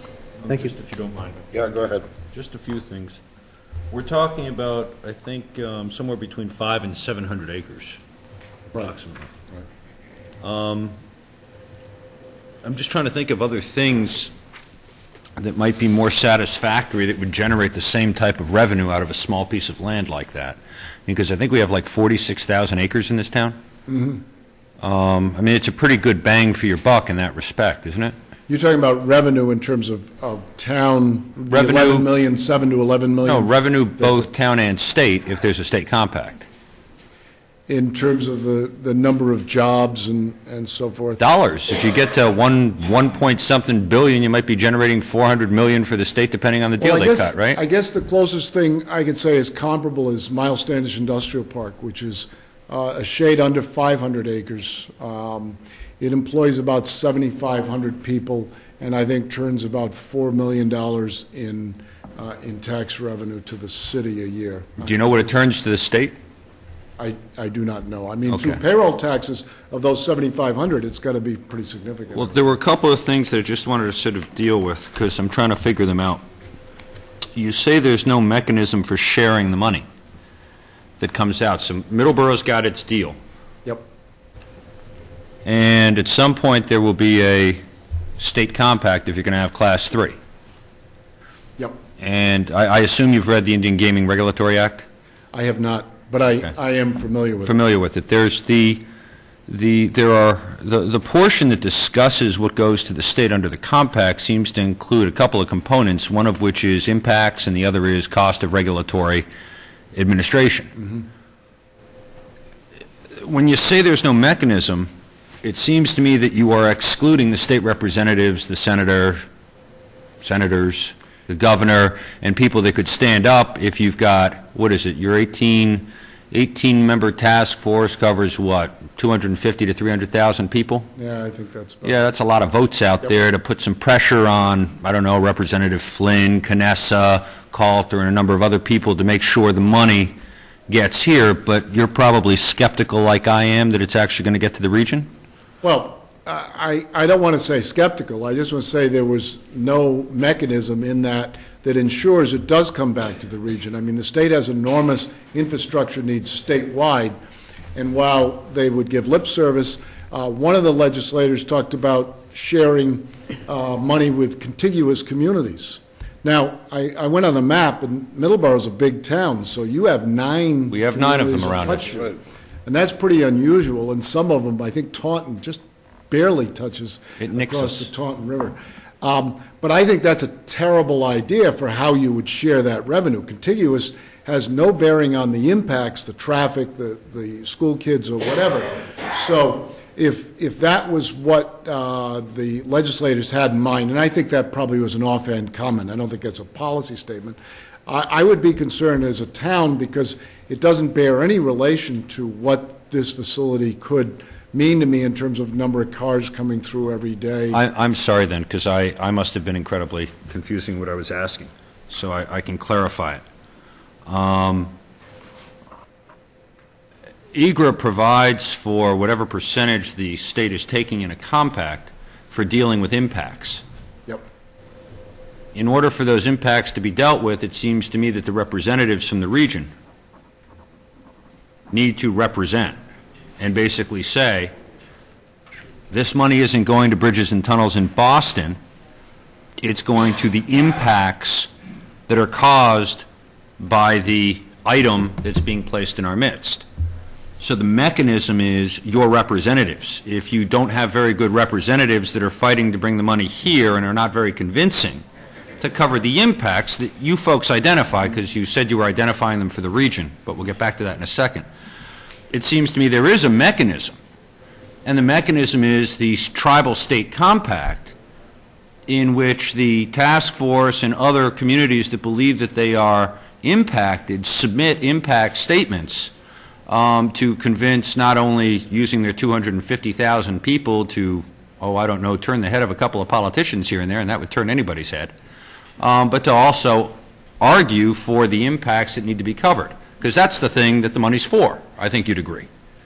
Thank you. Just if you don't mind. Yeah, go ahead. Just a few things. We're talking about, I think, um, somewhere between five and 700 acres, approximately. Um, I'm just trying to think of other things that might be more satisfactory that would generate the same type of revenue out of a small piece of land like that. Because I think we have like 46,000 acres in this town. Um, I mean, it's a pretty good bang for your buck in that respect, isn't it? You're talking about revenue in terms of, of town, the Revenue- 11 million, 7 to 11 million? No, revenue both town and state if there's a state compact. In terms of the, the number of jobs and, and so forth? dollars. If you get to one, one point something billion, you might be generating 400 million for the state, depending on the deal Well, I they guess- cut, right? I guess the closest thing I could say is comparable is Miles Standish Industrial Park, which is uh, a shade under 500 acres. Um, It employs about 7,500 people, and I think turns about $4 million in, uh, in tax revenue to the city a year. Do you know what it turns to the state? I, I do not know. I mean, through Okay. payroll taxes of those 7,500, it's got to be pretty significant. Well, there were a couple of things that I just wanted to sort of deal with, because I'm trying to figure them out. You say there's no mechanism for sharing the money that comes out, so Middleborough's got its deal. Yep. And at some point, there will be a state compact if you're going to have Class 3. Yep. And I, I assume you've read the Indian Gaming Regulatory Act? I have not, but I, Okay. I am familiar with it. familiar with it. There's the, the, there are, the, the portion that discusses what goes to the state under the compact seems to include a couple of components, one of which is impacts and the other is cost of regulatory administration. Mm-hmm. When you say there's no mechanism, it seems to me that you are excluding the state representatives, the senator, senators, the governor, and people that could stand up if you've got, what is it, your 18, 18-member task force covers what, 250 to 300,000 people? Yeah, I think that's about. Yeah, that's a lot of votes out Yep. there to put some pressure on, I don't know, Representative Flynn, Canessa, Calter, and a number of other people to make sure the money gets here, but you're probably skeptical like I am that it's actually going to get to the region? Well, I, I don't want to say skeptical, I just want to say there was no mechanism in that that ensures it does come back to the region. I mean, the state has enormous infrastructure needs statewide, and while they would give lip service, uh, one of the legislators talked about sharing uh, money with contiguous communities. Now, I, I went on the map, and Middleborough is a big town, so you have nine. We have nine of them communities around us. And that's pretty unusual, and some of them, I think Taunton just barely touches It across the Taunton River. Um, But I think that's a terrible idea for how you would share that revenue. Contiguous has no bearing on the impacts, the traffic, the, the school kids, or whatever. So if, if that was what uh, the legislators had in mind, and I think that probably was an offhand comment, I don't think that's a policy statement, I, I would be concerned as a town because it doesn't bear any relation to what this facility could mean to me in terms of number of cars coming through every day. I, I'm sorry then, because I, I must have been incredibly confusing what I was asking, so I, I can clarify it. Um, IGRA provides for whatever percentage the state is taking in a compact for dealing with impacts. In order for those impacts to be dealt with, it seems to me that the representatives from the region need to represent and basically say, this money isn't going to bridges and tunnels in Boston, it's going to the impacts that are caused by the item that's being placed in our midst. So the mechanism is your representatives. If you don't have very good representatives that are fighting to bring the money here and are not very convincing to cover the impacts that you folks identify, because you said you were identifying them for the region, but we'll get back to that in a second. It seems to me there is a mechanism, and the mechanism is the tribal state compact in which the task force and other communities that believe that they are impacted submit impact statements um, to convince not only using their 250,000 people to, oh, I don't know, turn the head of a couple of politicians here and there, and that would turn anybody's head, um, but to also argue for the impacts that need to be covered. Because that's the thing that the money's for. I think you'd agree.